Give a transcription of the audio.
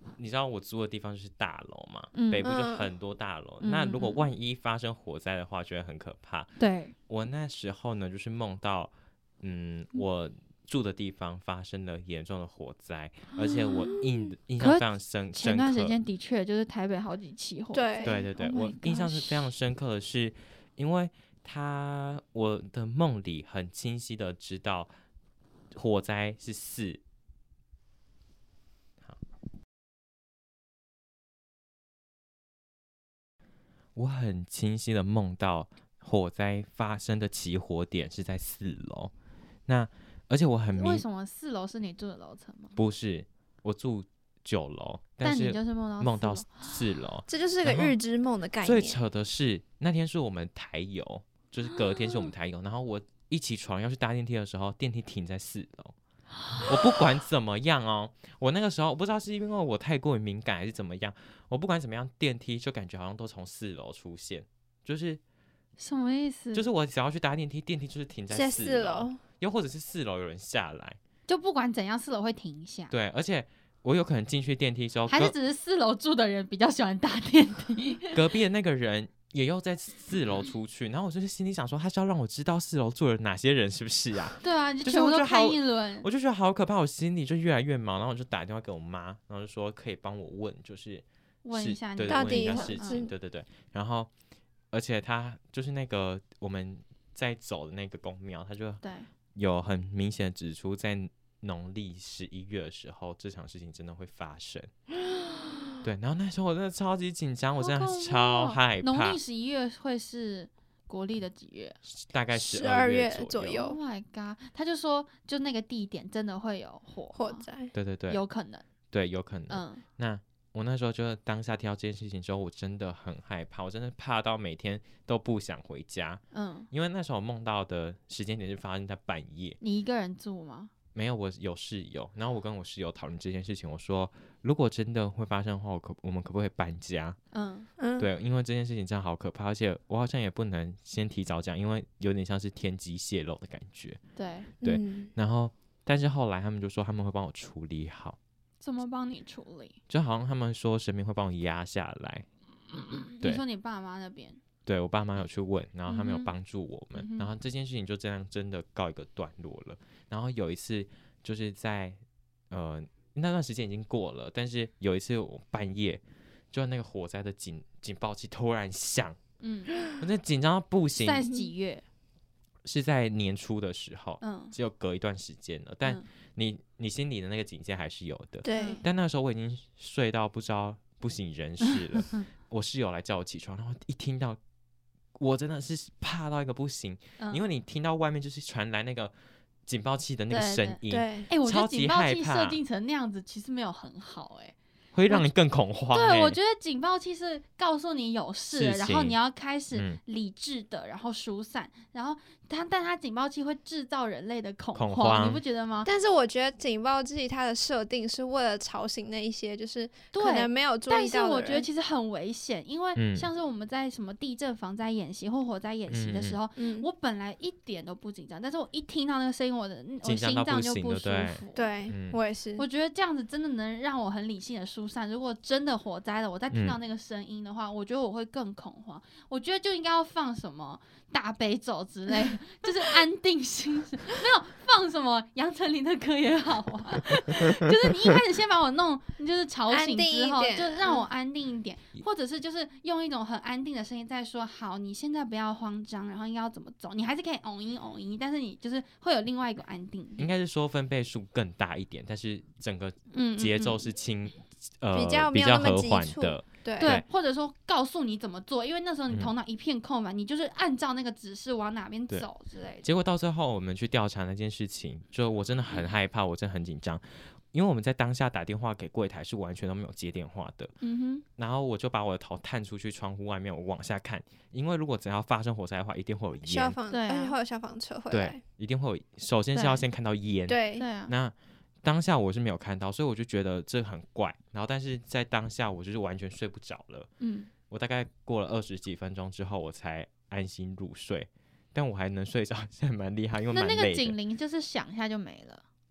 你知道我租的地方就是大楼嘛，嗯北部就嗯很多大楼。嗯那嗯如果嗯万一发生火灾的话，就会很可怕。对，我那时候呢，就是梦到，嗯，我住的地方发生了严重的火灾，而且我印嗯印可象是非常深前深段时刻。间的确就是台北好几起火对灾。对对对 Oh my 我印象是非常 gosh 深刻的是，因为他我的梦里很清晰的知道火灾是四。好我很清晰的梦到火灾发生的起火点是在四楼，那而且我很明为什么四楼是你住的楼层吗？不是我住九楼，但你是就是梦到梦到四楼四楼， 这就是个然后日之梦的概最念。扯的是那天是我们台游，就是隔天是我们台游，然后我一起床要去搭电梯的时候，电梯停在四楼。我不管怎么样哦，我那个时候不知道是因为我太过于敏感还是怎么样，我不管怎么样，电梯就感觉好像都从四楼出现，就是什么意思？就是是我只要去搭电梯，电梯就是停在四四楼，楼，又或者是四楼有人下来，就不管怎样，四楼会停一下。对，而且我有可能进去电梯之后，还是隔 只是四楼住的人比较喜欢搭电梯？隔壁的那个人也要在四楼出去，然后我就是心里想说，他是要让我知道四楼住了哪些人，是不是 啊？对啊，你就是全部我都就看好一轮，我就觉得好可怕，我心里就越来越忙，然后我就打电话给我妈，然后就说可以帮我问，就是问一事下你对到问一底下会事嗯情，对对对。然后，而且他就是那个我们在走的那个公庙，他就对，有很明显的指出，在农历十一月的时候，这场事情真的会发生。对，然后那时候我真的超级紧张，我好真的恐怖超哦害农怕历。十一月会是国历的几月大概12二月左左右？Oh my god！他就说，就那个地点真的会有火吗，哦火灾，对对对，有可能，对有可能。嗯，那我那时候就是当下听到这件事情之后，我真的很害怕，我真的怕到每天都不想回家，嗯，因为那时候我梦到的时间点是发生在半夜，你一个人住吗？嗯没有我有室友，然后我跟我室友讨论这件事情，我说如果真的会发生的话，我可我们可不可以搬家？嗯，嗯，对，因为这件事情真的好可怕，而且我好像也不能先提早讲，因为有点像是天机泄露的感觉。对，对嗯然后，但是后来他们就说他们会帮我处理好，怎么帮你处理？就好像他们说神明会帮我压下来，你对说你爸妈那边，对我爸妈有去问，然后他们嗯有哼帮助我们，嗯哼然后这件事情就这样真的告一个段落了。然后有一次就是在呃那段时间已经过了，但是有一次我半夜就那个火灾的警警报器突然响，嗯，我真的紧张到不行。在几月？是在年初的时候，嗯，只有隔一段时间了，但嗯你你心里的那个警戒还是有的。对嗯，但那时候我已经睡到不知道不省人事 了，我室友来叫我起床，然后一听到，我真的是怕到一个不行，嗯因为你听到外面就是传来那个警报器的那个对声对音，对，哎、我觉得超级警报害器怕设定成那样子，其实没有很好、哎。会让你更恐慌、欸。对，我觉得警报器是告诉你有事了，事然后你情要开始嗯理智的，然后疏散，然后它，但它警报器会制造人类的恐恐你慌不觉得吗？但是我觉得警报器它的设定是为了吵醒那一些就是可能对。没有注但意是到的人。我觉得其实很危险，因为嗯像是我们在什么地震防灾演习或火灾演习的时嗯嗯候，嗯，我本来一点都不紧张，但是我一听到那个声音，我的嗯我紧心张到脏不就行不对舒不对服。，对、嗯我也是，我觉得这样子真的能让我很理性的疏散。如果真的火灾了，我再听嗯到那个声音的话，我觉得我会更恐慌。我觉得就应该要放什么大悲咒之类的， 就是安定心神。没有放什么杨丞琳的歌也好啊， 就是你一开始先把我弄，就是吵醒之后安定一，点嗯就让我安定一点，或者是就是用一种很安定的声音在说：好，你现在不要慌张，然后应该要怎么走，你还是可以嗡一嗡一，但是你就是会有另外一个安定力应。该是说分贝数更大一点，但是整个嗯，嗯节嗯奏是轻，呃，比较没比有较那么和急缓促的。对对对，或者说告诉你怎么做，因为那时候你嗯头脑一片空白，你就是按照那个指示往哪边对走之类的。结果到最后，我们去调查那件事情，就我真的很害怕，我真的很紧张，因为我们在当下打电话给柜台是完全都没有接电话的。嗯然后我就把我的头探出去窗户外面，我往下看，因为如果只要发生火灾的话，一定会有消烟，防对啊而且会有消防车回对来，，一定会有。首先是要对先看到烟，哼，对对啊，那当下我是没有看到，所以我就觉得这很怪。然后但是在当下我就是完全睡不着了，嗯，我大概过了二十几分钟之后，我才安心入睡。但我还能睡着， 是蛮厉害，因为那蛮那个累警的。铃就是响一下就没了，